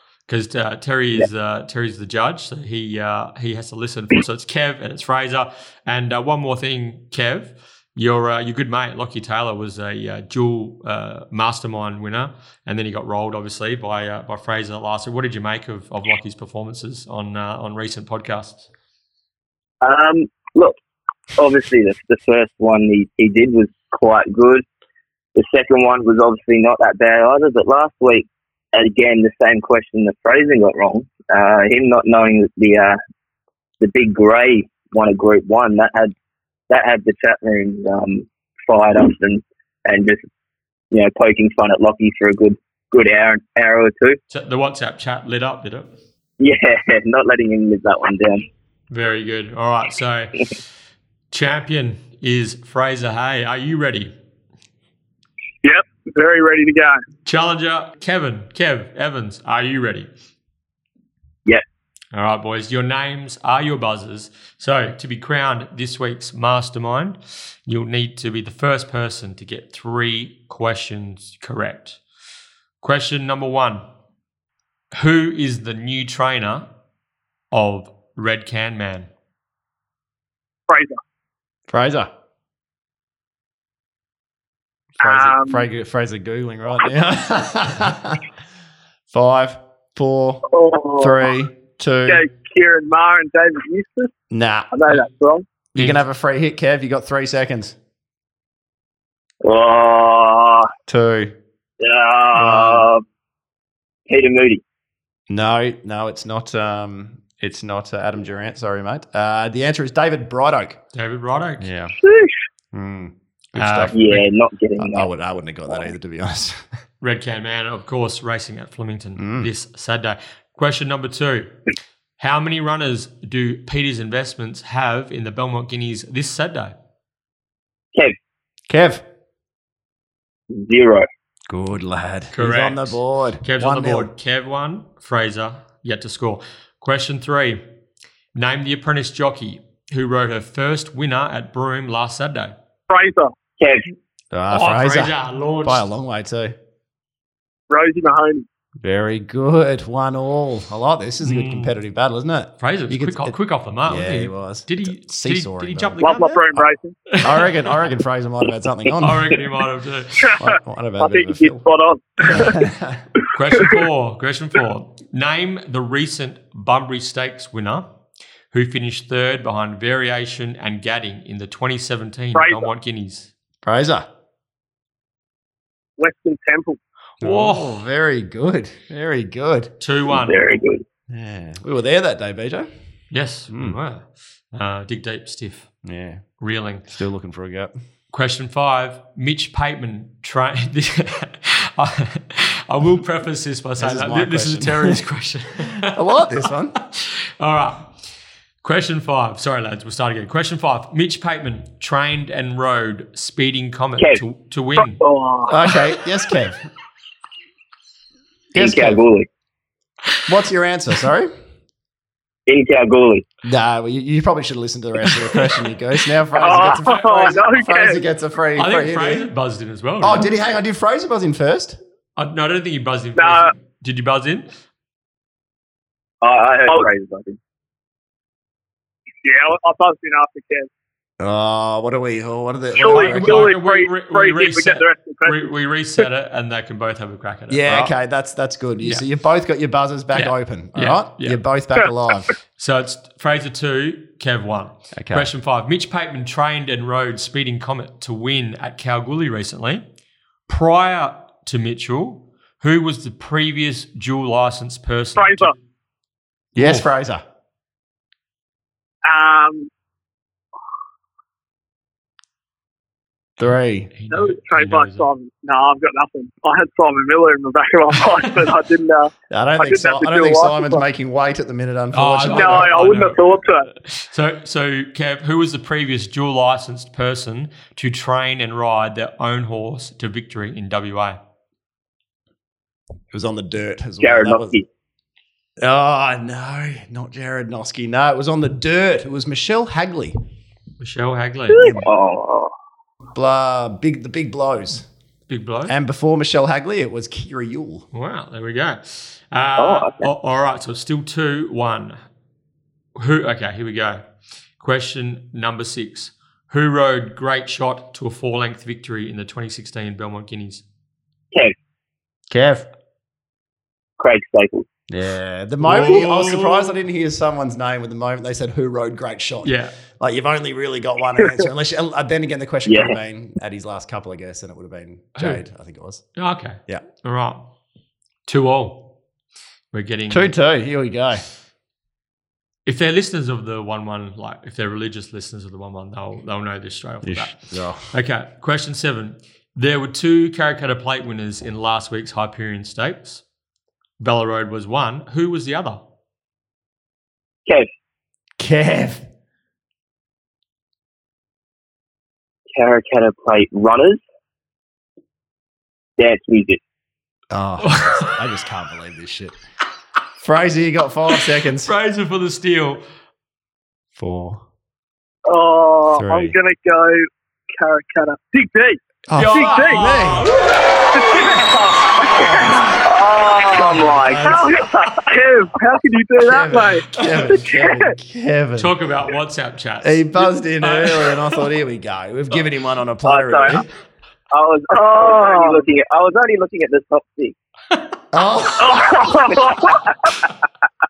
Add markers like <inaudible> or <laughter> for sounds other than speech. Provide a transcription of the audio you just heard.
Because uh, Terry is uh, Terry's the judge, so he uh, he has to listen. For, so it's Kev and it's Fraser. And uh, one more thing, Kev, your uh, your good mate Lockie Taylor was a uh, dual uh, mastermind winner, and then he got rolled obviously by uh, by Fraser last week. What did you make of, of Lockie's performances on uh, on recent podcasts? Um, look, obviously the, the first one he, he did was quite good. The second one was obviously not that bad either. But last week, again, the same question that Fraser got wrong. Uh, him not knowing that the uh, the big grey won a Group One that had that had the chat rooms um, fired up and and just you know poking fun at Lockie for a good good hour hour or two. So the WhatsApp chat lit up, did it? Yeah, <laughs> not letting him live that one down. Very good. All right, so <laughs> champion is Fraser Hay. Are you ready? Yep, very ready to go. Challenger Kevin, Kev Evans, are you ready? Yep. All right, boys. Your names are your buzzers. So to be crowned this week's mastermind, you'll need to be the first person to get three questions correct. Question number one: Who is the new trainer of Red Can Man? Fraser. Fraser. Fraser, Um, Fraser, Fraser googling right now. <laughs> Five, four, Oh, three, two. Go Ciaron Maher and David Eustace. Nah, I know that's wrong. you can have a free hit, Kev. You got three seconds. Oh, Two. uh, Peter Moody. No, no, it's not. Um, it's not uh, Adam Durant. Sorry, mate. Uh, the answer is David Brightoak. David Roddick. Yeah. Sheesh. Mm. Good Uh, stuff. Yeah, not getting I, I that. would. I wouldn't have got that either, to be honest. <laughs> Red Can Man, of course, racing at Flemington Mm. this Saturday. Question number two. How many runners do Peters Investments have in the Belmont Guineas this Saturday? Kev, Kev. zero. Good lad. He's Correct. on the board. Kev's on the 1-0. board. Kev one, Fraser yet to score. Question three. Name the apprentice jockey who rode her first winner at Broome last Saturday. Fraser, Kev, Ah, oh, Fraser. launched. By a long way too. Rosie Mahoney. Very good. One all. I like this. This is a good Mm. competitive battle, isn't it? Fraser was You could- quick, off, quick off the mark. yeah, wasn't he was. Did he, did he, did he jump the Love gun my there? Broome racing. <laughs> I reckon. I reckon Fraser might have had something on. I reckon he might have too. <laughs> Might- might have had I a think of a you did spot on. <laughs> Question four. Question four. Name the recent Bunbury Stakes winner who finished third behind Variation and Gadding in the 2017 Fraser. Belmont Guineas. Fraser. Western Temple. Oh, very good. Very good. 2 1. very good. Yeah. We were there that day, BJ. Yes, we Mm. were. Uh, dig deep, stiff, Yeah. reeling. Still looking for a gap. Question five. Mitch Pateman trained. <laughs> I, I will preface this by saying is that my thi- this is a question. terrorist <laughs> question. I like this one. <laughs> All right. Question five. Sorry, lads. We'll start again. Question five. Mitch Pateman trained and rode Speeding Comet Kev. to, to win. Oh, Okay. Yes, Kev. In <laughs> Yes, Kev. Kalgoorlie. What's your answer? Sorry. In Kalgoorlie. No, well, you, you probably should have listened to the rest of the question, you guys. Now Fraser Oh, gets a free, Fraser, <laughs> oh, no, Fraser Kev. gets a free. I free think hit Fraser here. buzzed in as well. Oh, right? did he? Hang on. Did Fraser buzz in first? I, no, I don't think he buzzed in. Nah. first. Did you buzz in? I, I heard Oh. Fraser buzzing. Yeah, I, I buzzed in after Kev. Oh, what are we? Oh, what are the? What Surely, are we- the surely we- we- we reset. the rest of the We, we reset it and they can both have a crack at it. yeah, right? okay, that's that's good. You, Yeah. So you both got your buzzers back Yeah. open, all Yeah. right? Yeah. You're both back <laughs> alive. So it's Fraser two, Kev one. Okay. Question five. Mitch Pateman trained and rode Speeding Comet to win at Kalgoorlie recently. Prior to Mitchell, who was the previous dual license person? Fraser. Yes, Oh. Fraser. Um, Three. He that knows- he trained by knows. Simon. No, I've got nothing. I had Simon Miller in the back of my <laughs> mind, but I didn't. Uh, I don't I think. didn't Si- have to I don't think Simon's one. making weight at the minute. Oh, Unfortunately. no, I I, wouldn't I have thought so. So, so Kev, who was the previous dual licensed person to train and ride their own horse to victory in WA? it was on the dirt as well. Jared That was- Noske. Oh no, not Jared Noske. No, it was on the dirt. It was Michelle Hagley. Michelle Hagley, Oh, Blah, big the big blows. big blow. And before Michelle Hagley, it was Kira Yule. Wow, there we go. Uh, Oh, okay. a- all right, so it's still two one. Who? Okay, here we go. Question number six: Who rode Great Shot to a four-length victory in the 2016 Belmont Guineas? Kev. Kev. Craig Staples. Yeah, the moment I was surprised I didn't hear someone's name with the moment they said who rode great shot. Yeah, like you've only really got one answer, <laughs> unless you, uh, then again the question Yeah. could have been at his last couple, I guess, and it would have been Jade. I think it was okay. Yeah. All right. Two all. We're getting two two. Here we go. If they're listeners of the one one, like if they're religious listeners of the one one, they'll they'll know this straight off the bat. Oh. Okay, question seven. There were two Karrakatta Plate winners in last week's Hyperion Stakes. Bella Road was one. Who was the other? Kev. Kev. Karrakatta Plate Runners. Dance music. Oh, <laughs> I just can't believe this shit. Fraser, you got five <laughs> seconds. Fraser for the steal. Four. Oh, Three. I'm going to go Karrakatta. Dig deep. Oh, Yo, fuck Big me. Oh <laughs> my god. Kev, how can you do that, mate? Kevin, <laughs> Kevin, Kevin. Talk about WhatsApp chats. He buzzed in <laughs> early, and I thought, here we go. We've given him one on a platter. sorry. I was Oh. only looking at I was only looking at the top six. Oh,